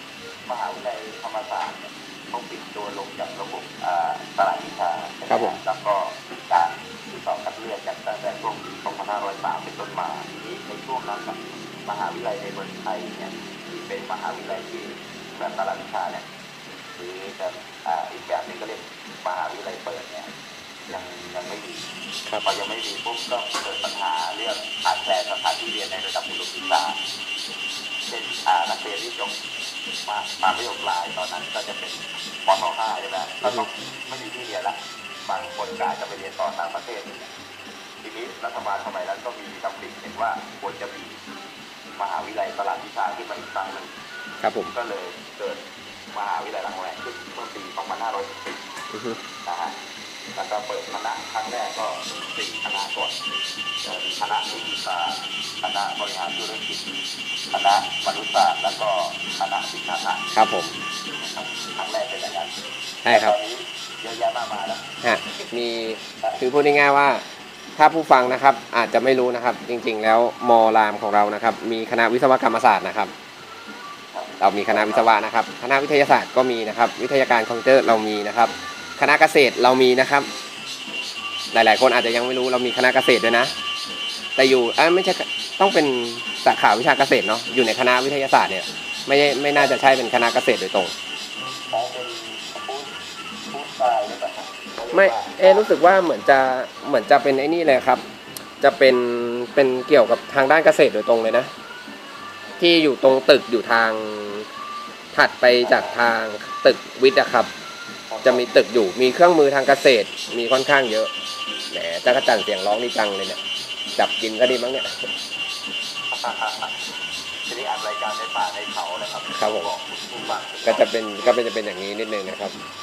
มหาวิทยาลัยธรรมศาสตร์เนี่ยเขาปิดตัวลงจากระบบอ่าตลาดวิชาครับผมแล้วก็การที่สอบคัดเลือกจากตั้งแต่ช่วงปี2503เป็นต้นมาทีนี้ในช่วงนั้นน่ะมหาวิทยาลัยในเมืองไทยเนี่ยที่เป็นมหาวิทยาลัยที่แบบตลาดวิชาเนี่ยหรือจะอ่าอีกแบบหนึงก็เรียกมหาวิทยาลัยเปิดเนี่ย ยังยังไม่มีครับ พอยังไม่มีปุ๊บก็เกิดปัญหาเรื่องขาดแคลนสถานที่เรียนในระดับอุดมศึกษาเช่นอ่านักเรียนที่จบมามาไม่ยกลายตอนนั้นก็จะเป็นปทห้าใช่ไหมก็ต้องไม่มีที่เรียนละบางคนกอาจจะไปเรียนต่อต่างประเทศทีนี้รัฐบาลสมัยนั้นก็มีดำริเห็นว่าควรจะมีมหาวิทยาลัยตลาดวิชาขึ้นมาอีกครั้งหนึ่งครับผมก็เลยเกิดมหาวิทยาลัยรังแรงขึ้นเมื่อปี 2510อือฮึนะฮะ แล้วก็เปิดคณะครั้งแรกก็สี่คณะก่อนคณะนิติศาสตร์คณะบริหารธุรกิจคณะมนุษยศาสตร์แล้วก็คณะศิลปศาสตร์ครับผมครั้งแรกเป็นอย่างนั้นใช่ครับตอนนี้เยอะแยะมากมายแล้วฮะมีคือพูดง่ายๆว่าถ้าผู้ฟังนะครับอาจจะไม่รู้นะครับ จริง ๆ แล้วมอรามของเรานะครับ มีคณะวิศวกรรมศาสตร์นะครับ เรามีคณะวิศวะนะครับ คณะวิทยาศาสตร์ก็มีนะครับ วิทยาการคอมพิวเตอร์เรามีนะครับ คณะเกษตรเรามีนะครับ หลาย ๆ คนอาจจะยังไม่รู้เรามีคณะเกษตรด้วยนะ แต่อยู่เอ้ยไม่ใช่ต้องเป็นสาขาวิชาเกษตรเนาะอยู่ในคณะวิทยาศาสตร์เนี่ยไม่ไม่น่าจะใช่เป็นคณะเกษตรโดยตรงเขาเป็นฟู้ดฟู้ดสไตล์หรือเปล่าครับไม่เอะรู้สึกว่าเหมือนจะเหมือนจะเป็นไอ้นี่เลยครับ จะเป็นเป็นเกี่ยวกับทางด้านเกษตรโดยตรงเลยนะ ที่อยู่ตรงตึกอยู่ทางถัดไปจากทางตึกวิทย์อะครับ จะมีตึกอยู่ มีเครื่องมือทางเกษตร มีค่อนข้างเยอะ แหมจักรจันทร์เสียงร้องนี่จังเลยเนี่ย จับกินก็ดีมั้งเนี่ยคทีนี้อัดรายการในป่าในเขานะครับครับผม อกคุณผู้ฟังก็จะเป็นก็เป็นจะเป็นอย่างนี้นิดนึงนะครับ